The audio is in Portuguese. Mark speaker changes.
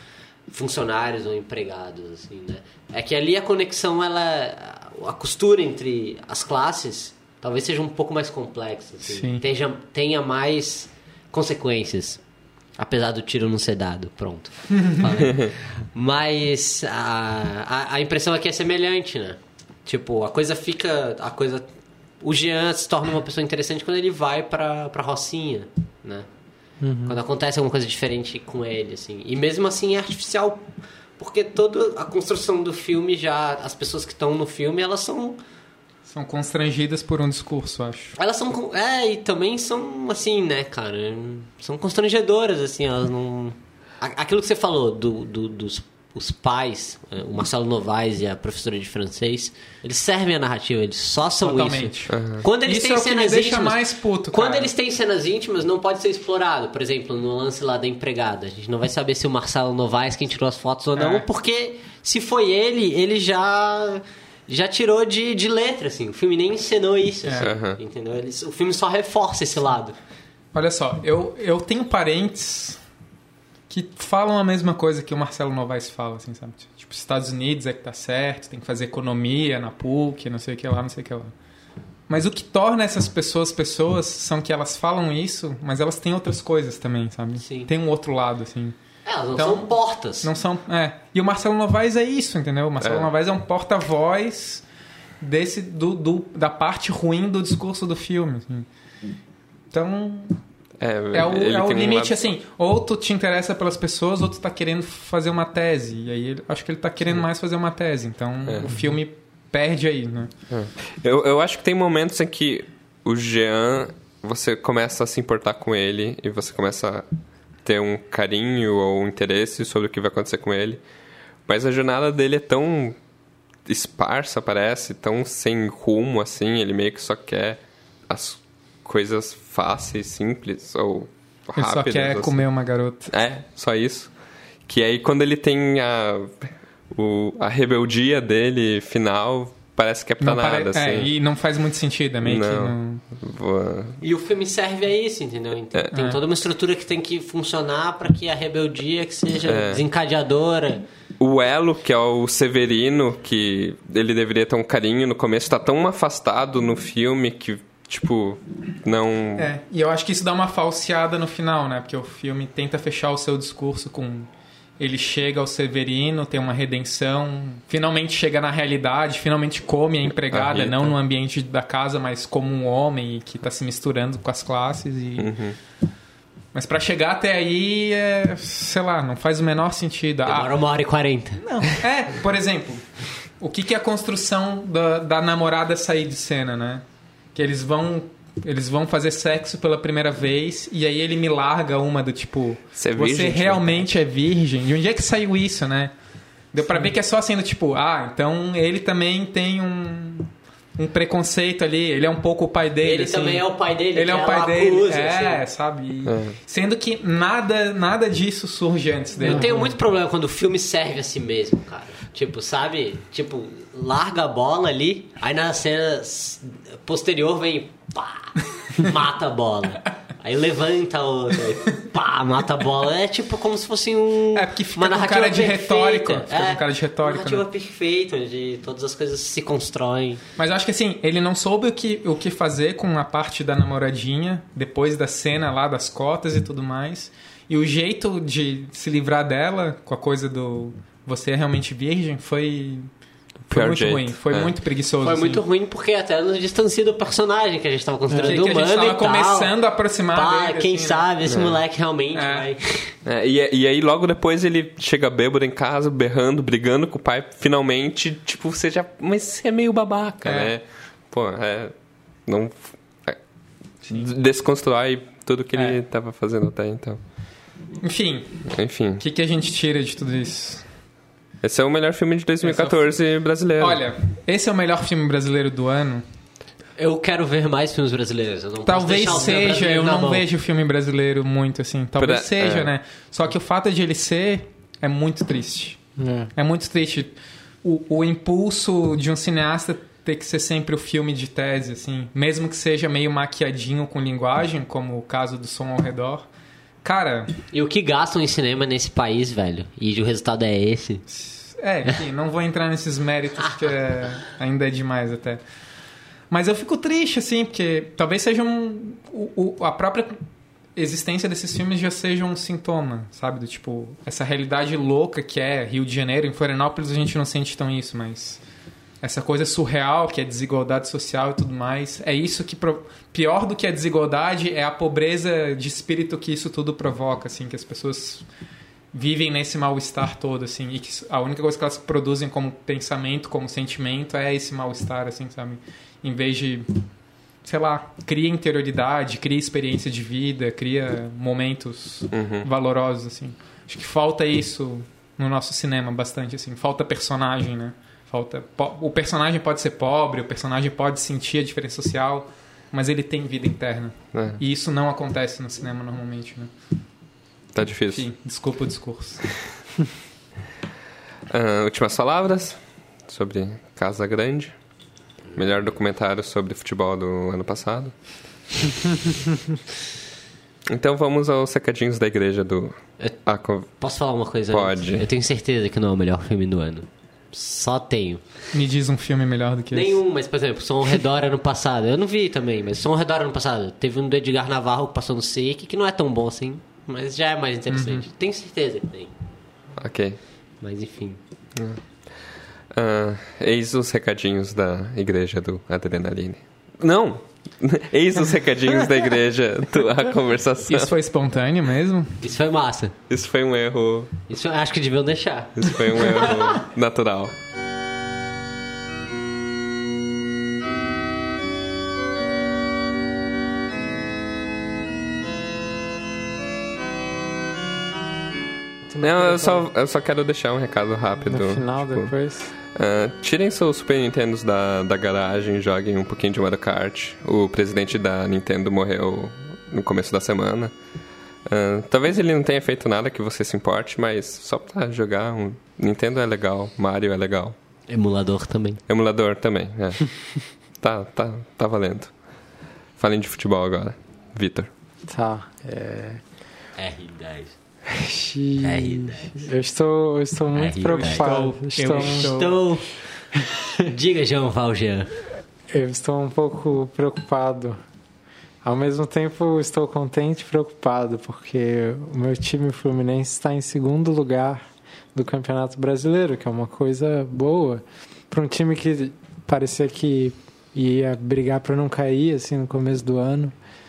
Speaker 1: funcionários ou empregados, assim, né? É que ali a conexão, ela... A costura entre as classes talvez seja um pouco mais complexa, assim.
Speaker 2: Sim.
Speaker 1: Tenha, tenha mais consequências. Apesar do tiro não ser dado, pronto. Mas a, a, a impressão aqui é semelhante, né? Tipo, a coisa fica. A coisa. O Jean se torna uma pessoa interessante quando ele vai pra, pra Rocinha, né? Quando acontece alguma coisa diferente com ele, assim. E mesmo assim é artificial. Porque toda a construção do filme já. As pessoas que estão no filme, elas são.
Speaker 2: São constrangidas por um discurso, acho.
Speaker 1: Elas são. É, e também são assim, né, cara? São constrangedoras, assim, elas não. Aquilo que você falou do, do- dos os pais, eh, o Marcelo Novaes e a professora de francês, eles servem a narrativa, eles só são
Speaker 2: Totalmente.
Speaker 1: isso. Quando eles
Speaker 2: Isso
Speaker 1: têm
Speaker 2: é o que me
Speaker 1: cenas
Speaker 2: deixa
Speaker 1: íntimas,
Speaker 2: mais puto,
Speaker 1: Quando
Speaker 2: cara.
Speaker 1: eles têm cenas íntimas, não pode ser explorado. Por exemplo, no lance lá da empregada. A gente não vai saber se o Marcelo Novaes quem tirou as fotos ou não,
Speaker 2: É.
Speaker 1: porque se foi ele, ele já já tirou de, de letra, assim. O filme nem encenou isso, assim,
Speaker 3: Aham.
Speaker 1: entendeu? Eles, o filme só reforça esse lado.
Speaker 2: Olha só, eu, eu tenho parentes que falam a mesma coisa que o Marcelo Novaes fala, assim, sabe? Tipo, Estados Unidos é que tá certo, tem que fazer economia na PUC, não sei o que lá, não sei o que lá. Mas o que torna essas pessoas pessoas são que elas falam isso, mas elas têm outras coisas também, sabe?
Speaker 1: Sim.
Speaker 2: Tem um outro lado, assim.
Speaker 1: É, elas não
Speaker 2: Então,
Speaker 1: são portas.
Speaker 2: Não são. É. E o Marcelo Novaes é isso, entendeu? O Marcelo
Speaker 3: É.
Speaker 2: Novaes é um porta-voz desse do, do- da parte ruim do discurso do filme. assim. Então,
Speaker 3: É,
Speaker 2: é o, é o
Speaker 3: um
Speaker 2: limite, assim. Ou tu te interessa pelas pessoas, ou tu tá querendo fazer uma tese. E aí, acho que ele tá querendo mais fazer uma tese. Então,
Speaker 3: É.
Speaker 2: o filme perde aí, né?
Speaker 3: Eu, eu acho que tem momentos em que o Jean, você começa a se importar com ele e você começa a ter um carinho ou um interesse sobre o que vai acontecer com ele. Mas a jornada dele é tão esparsa, parece, tão sem rumo assim. Ele meio que só quer as coisas fáceis, simples ou
Speaker 2: Ele
Speaker 3: rápidas.
Speaker 2: só quer
Speaker 3: assim.
Speaker 2: comer uma garota.
Speaker 3: É, só isso. Que aí quando ele tem a, o- a rebeldia dele final, parece que é pra
Speaker 2: Não pare-
Speaker 3: nada,
Speaker 2: é,
Speaker 3: assim.
Speaker 2: e não faz muito sentido, é meio que.
Speaker 3: Não.
Speaker 2: não-
Speaker 3: Vou-
Speaker 1: E o filme serve a isso, entendeu? Tem, tem
Speaker 2: É.
Speaker 1: toda uma estrutura que tem que funcionar para que a rebeldia que seja
Speaker 3: É.
Speaker 1: desencadeadora.
Speaker 3: O Elo, que é o Severino, que ele deveria ter um carinho no começo, tá tão afastado no filme que, tipo, não...
Speaker 2: É, e eu acho que isso dá uma falseada no final, né? Porque o filme tenta fechar o seu discurso com. Ele chega ao Severino, tem uma redenção, finalmente chega na realidade, finalmente come a empregada,
Speaker 3: A
Speaker 2: não no ambiente da casa, mas como um homem que tá se misturando com as classes. E...
Speaker 3: Uhum.
Speaker 2: Mas pra chegar até aí, é, sei lá, não faz o menor sentido. Ah,
Speaker 1: Demora uma hora e quarenta.
Speaker 2: não. É, por exemplo, o que, que é a construção da, da namorada sair de cena, né? Que eles vão. Eles vão fazer sexo pela primeira vez e aí ele me larga uma do tipo.
Speaker 3: Você é
Speaker 2: Você
Speaker 3: virgem,
Speaker 2: realmente é virgem? De onde é que saiu isso, né? Deu pra ver que é só assim do tipo, ah, então ele também tem um. um preconceito ali. Ele é um pouco o pai dele.
Speaker 1: Ele
Speaker 2: assim.
Speaker 1: também é o pai dele,
Speaker 2: Ele é o pai dele.
Speaker 1: acusa,
Speaker 2: é,
Speaker 1: assim.
Speaker 2: sabe? E-
Speaker 3: É.
Speaker 2: Sendo que nada, nada disso surge antes dele.
Speaker 1: Eu tenho muito problema quando o filme serve a si mesmo, cara. Tipo, sabe? Tipo, larga a bola ali, aí na cena posterior vem pá, mata a bola. Aí levanta a outra, aí, pá, mata a bola. É tipo como se fosse um.
Speaker 2: É, porque fica
Speaker 1: uma
Speaker 2: com
Speaker 1: narrativa
Speaker 2: cara de
Speaker 1: perfeita.
Speaker 2: retórico, fica
Speaker 1: É,
Speaker 2: com cara de retórico,
Speaker 1: Uma narrativa
Speaker 2: né?
Speaker 1: perfeita, onde todas as coisas se constroem.
Speaker 2: Mas eu acho que assim, ele não soube o que, o que fazer com a parte da namoradinha, depois da cena lá das cotas e tudo mais. E o jeito de se livrar dela, com a coisa do você é realmente virgem, foi, foi muito
Speaker 3: jeito.
Speaker 2: ruim. Foi
Speaker 3: É.
Speaker 2: muito preguiçoso.
Speaker 1: Foi
Speaker 2: assim.
Speaker 1: muito ruim porque até nos distancia do personagem que a gente tava
Speaker 2: Que,
Speaker 1: considerando
Speaker 2: que a
Speaker 1: humano
Speaker 2: gente tava
Speaker 1: e tal.
Speaker 2: começando a aproximar
Speaker 1: Pá,
Speaker 2: dele,
Speaker 1: quem
Speaker 2: assim, né?
Speaker 1: sabe esse moleque realmente
Speaker 2: É.
Speaker 1: vai.
Speaker 3: É, e, e aí, logo depois, ele chega bêbado em casa, berrando, brigando com o pai. Finalmente, tipo, você já... Mas você é meio babaca,
Speaker 2: É.
Speaker 3: né? Pô, é... Não... É, desconstrói tudo que ele
Speaker 2: É.
Speaker 3: tava fazendo até então.
Speaker 2: Enfim,
Speaker 3: Enfim,
Speaker 2: o que, que a gente tira de tudo isso?
Speaker 3: Esse é o melhor filme de 2014 brasileiro.
Speaker 2: Olha, esse é o melhor filme brasileiro do ano.
Speaker 1: Eu quero ver mais filmes brasileiros. Eu não posso
Speaker 2: Talvez seja, eu não
Speaker 1: mão.
Speaker 2: vejo filme brasileiro muito assim. Talvez
Speaker 3: Pra-
Speaker 2: seja,
Speaker 3: é.
Speaker 2: né? Só que o fato de ele ser é muito triste.
Speaker 4: É.
Speaker 2: É muito triste. O, o impulso de um cineasta ter que ser sempre o filme de tese, assim. Mesmo que seja meio maquiadinho com linguagem, como o caso do Som ao Redor. Cara,
Speaker 1: E o que gastam em cinema nesse país, velho? E o resultado é esse.
Speaker 2: é, enfim, não vou entrar nesses méritos que é- ainda é demais até. Mas eu fico triste, assim, porque talvez seja um. o- o- a própria existência desses filmes já seja um sintoma, sabe? Do tipo, essa realidade louca que é Rio de Janeiro. Em Florianópolis a gente não sente tão isso, mas. Essa coisa surreal que é desigualdade social e tudo mais. É isso que. pro- Pior do que a desigualdade é a pobreza de espírito que isso tudo provoca, assim, que as pessoas vivem nesse mal-estar todo, assim, e que a única coisa que elas produzem como pensamento, como sentimento, é esse mal-estar, assim, sabe? Em vez de, sei lá, cria interioridade, cria experiência de vida, cria momentos valorosos, assim. Acho que falta isso no nosso cinema bastante, assim. Falta personagem, né? Falta... O personagem pode ser pobre, o personagem pode sentir a diferença social, mas ele tem vida interna.
Speaker 3: É,
Speaker 2: E isso não acontece no cinema normalmente, né?
Speaker 3: tá difícil.
Speaker 2: Enfim, desculpa o discurso.
Speaker 3: Ah, últimas palavras sobre Casa Grande. Melhor documentário sobre futebol do ano passado. então vamos aos secadinhos da igreja do. Co-
Speaker 1: Posso falar uma coisa?
Speaker 3: Pode.
Speaker 1: antes? Eu tenho certeza que não é o melhor filme do ano. Só tenho.
Speaker 2: Me diz um filme melhor do que esse.
Speaker 1: Nenhum, mas por exemplo, Som ao Redor ano passado. Eu não vi também, mas Som ao Redor ano passado. Teve um do Edgar Navarro que passou no SEC, que não é tão bom assim, mas já é mais interessante. Tenho certeza que tem.
Speaker 3: Ok.
Speaker 1: Mas enfim.
Speaker 3: Ah, eis os recadinhos da igreja do Adrenaline. Não! Eis os recadinhos da igreja A Conversação.
Speaker 2: Isso foi espontâneo mesmo?
Speaker 1: Isso foi massa.
Speaker 3: Isso foi um erro.
Speaker 1: Isso eu acho que deviam deixar.
Speaker 3: Isso foi um erro natural.
Speaker 4: Tu
Speaker 3: Não, eu só, eu só quero deixar um recado rápido.
Speaker 4: No final,
Speaker 3: tipo,
Speaker 4: depois.
Speaker 3: Ah, tirem seus Super Nintendos da, da garagem, joguem um pouquinho de Mario Kart. O presidente da Nintendo morreu no começo da semana. Ah, talvez ele não tenha feito nada que você se importe, mas só pra jogar um Nintendo é legal, Mario é legal.
Speaker 1: Emulador também.
Speaker 3: Emulador também, é. tá, tá, tá valendo. Falem de futebol agora. Vitor.
Speaker 4: Tá. É...
Speaker 1: R10.
Speaker 4: Xiii.
Speaker 1: R10.
Speaker 4: Eu estou, eu estou muito
Speaker 1: Eu
Speaker 4: preocupado.
Speaker 2: estou- eu
Speaker 4: Estou-.
Speaker 1: Diga, João Valjean.
Speaker 4: Eu estou um pouco preocupado. Ao mesmo tempo, estou contente e preocupado, porque o meu time Fluminense está em segundo lugar do Campeonato Brasileiro, que é uma coisa boa. Para um time que parecia que ia brigar para não cair assim no começo do ano,